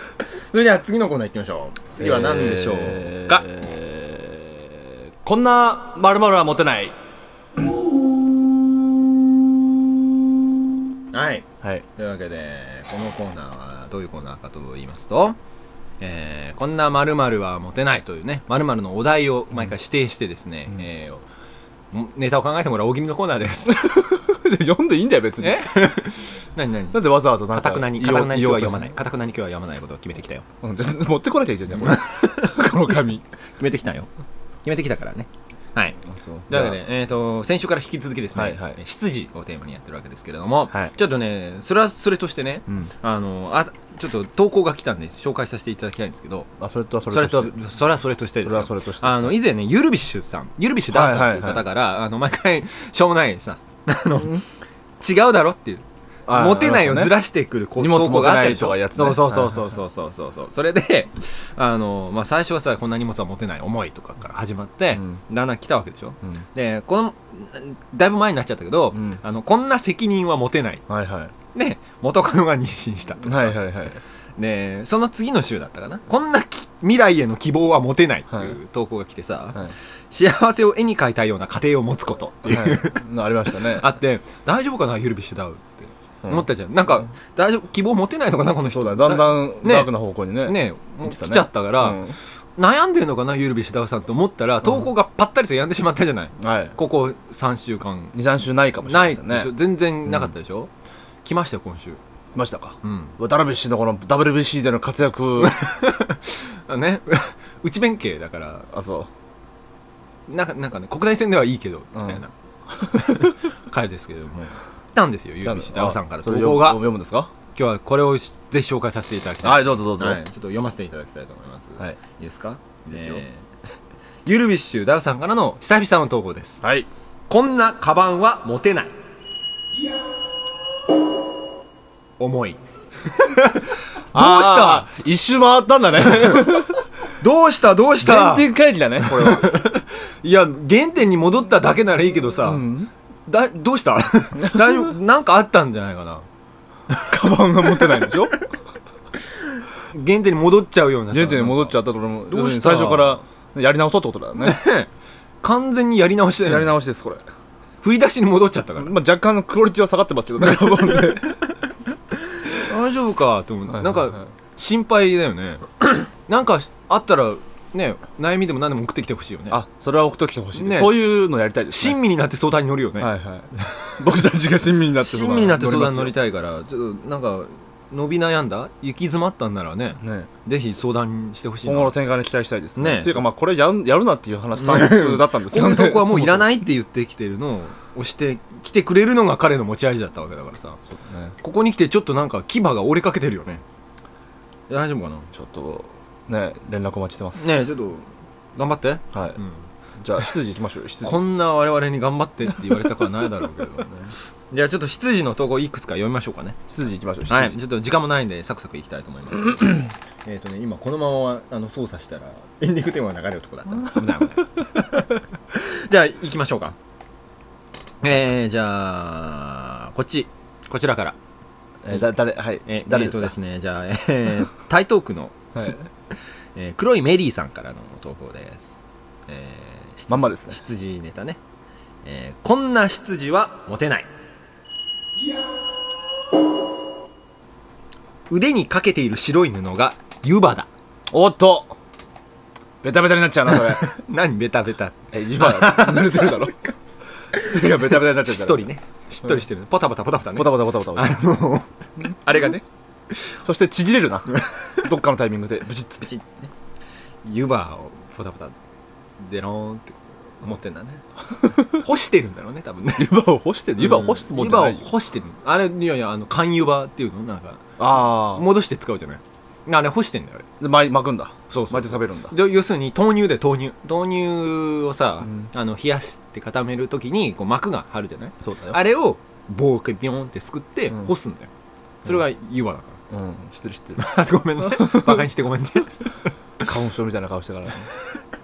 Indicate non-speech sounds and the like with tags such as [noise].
それでは次のコーナー行きましょう次は何でしょうか、えーこんなまるはモテないはいはいというわけでこのコーナーはどういうコーナーかと言いますと、えーこんな〇〇はモテないというね〇〇のお題を毎回指定してですね、うんえーもネタを考えてもらう大喜利のコーナーです読んでいいんだよ別にえ [laughs] 何何なんでわざわざなんかたかくなにか言おたうくなに今日は読言おうとまないかたくなに今日は読まないことを決めてきた [laughs] ようんじゃあ持ってこなきゃいけないじゃん [laughs] これこの紙決めてきたよ決めてきたからねはいそうだからね、えー、と先週から引き続きですね、はいはい執事をテーマにやってるわけですけれども、はいちょっとねそれはそれとしてね、うんあのあちょっと投稿が来たんで紹介させていただきたいんですけどあそれとはそれそれとしてそれはそれとしてですよそれはそれとしてあの以前ねゆるびっしゅさんゆるびっしゅダーさんというはいはいは方いから、あの毎回しょうもないさあの違うだろっていうあーモテないをなるほどねずらしてくるこ荷物投稿があったでしょ持てないとかやつねそうそうそうそうそうそうそうそうそれであの、まあ、最初はさこんな荷物は持てない思いとかから始まって、うだんだん来たわけでしょうんでこのだいぶ前になっちゃったけど、うんあのこんな責任は持てないはいはで元カノが妊娠したいとはいはいはいでその次の週だったかなこんなき未来への希望は持てないってはいいう投稿が来てさ、はい幸せを絵に描いたような家庭を持つことっていう、はいのありましたねあって大丈夫かなゆるびしダウってうん思ったじゃん、なんか大丈夫希望持てないのかなこの人そうだだんだんねダークな方向にねねもう来てた来ねちゃったかうら、ん悩んでるのかなゆるびしダウさんと思ったら投稿がパッタリとやんでしまったじゃない、はいここ3週間23週ないかもしれなないいですねでしょ全然なかったでしょ、来ましたよ今週来ましたかうんダルビッシュのこの WBC での活 [laughs] 躍あね [laughs] 内弁慶だからあそなんかなんかね国内線ではいいけどみたい [laughs] な、彼ですけれども来たんですようゆうびしダあオさんからそ投れ稿読が今む読むんですか日はこれをぜひ紹介させていただきたいはいどうぞどうぞはいちょっと読ませていただきたいと思います、はいいいですかですよえーゆるびっしゅダウさんからの久々の投稿ですはいこんなカバンは持てない重いどうしたあー一周回ったん [laughs] だねどうしたどうした全然回帰だねこれ [laughs] はいや原点に戻っただけならいいけどさ、うんだどうした [laughs] 大丈夫なんかあったんじゃないかなカバンが持 [laughs] てないでしょ原点に戻っちゃうようなさ原点に戻っちなゃっんたところもどうした要するに最初からやり直そうってこ [laughs] とだねか完全にやり直しだよ、ね、やり直しですこれ振り出しに戻っちゃったからまあ若干のクオリティは下がってますけどね多分ね大丈夫かと思う、はいはいはいなんか心配だよ [coughs] ねなんかあったらね悩みでも何でも送ってきてほしいよねあそれは送っときてほしいねねそういうのやりたいですね親身になって相談に乗るよね、はいはい [laughs] 僕たちが親身になって親身になって相談に乗りいたいからちょっとなんか伸び悩んだ行き詰まったんならねねぜひ相談してほしいな今後の展開に期待したいですね。ねっていうか、まあ、これやんやるなっていう話、スタンスだったんですよこね。 [laughs] のとこはもういらい。ないって言ってきてるのを押してきてくれるのが彼の持ち味だったわけだからさねここに来てちょっとなんか牙が折れかけてるよね大丈夫かなちょっと、ね、連絡お待ちしてます。ねえちょっと頑張って、はい。じゃあ、執事行きましょうよ、執事。こんな我々に頑張ってって言われたくはないだろうけどね [laughs] じゃあちょっと執事の投稿いくつか読みましょうかね執事行きましょう、執事。はいちょっと時間もないんでサクサクいきたいと思い [clears throat] ますえっとね今このままあの操作したらエンディングテーマが流れるとこだったな危ない危ない [laughs] じゃあ行きましょうかえー、じゃあこっちこちらから、えーだ誰、はい。えー、誰誰ですとかですねじゃあ、えー、台東区の、 [laughs] はい。えー黒いメリーさんからの投稿です、えー、まんまですね羊羊ネタね、えー、こんな執事はモテない腕にかけている白い布が湯葉だおっとベタベタになっちゃう [laughs] な、それ。何ベタベタ [laughs] え、今、濡れてるだろ。 [laughs] それがベタベタになっちゃうしじゃっんとり。ねしっとりしてるねポタポタポタポタねポタポタポタポタ。あの [laughs] あれがねそしてちぎれるな。どっかのタイミングで。ブチップチッね湯葉をポタポタでろーンって思ってん [laughs] だね干してるんだろうね多分ね湯葉を干してる。湯葉を干すもんじゃない湯葉を干してるあれいやいやあの缶湯葉っていうのなんかああ。戻して使うじゃないあれ干してんだよあれで巻い巻くんだ。そうそう巻いて食べるんだ。で要するに豆乳で豆乳豆乳をさ、うんあの冷やして固めるときにこう膜が張るじゃないそうだよ。あれを棒でビョーンってすくってうん干すんだよ、それが湯葉だか [laughs] うん、知ってる知ってる。ら、ごめんねバカにしてごめんね花粉症みたいな顔してからね。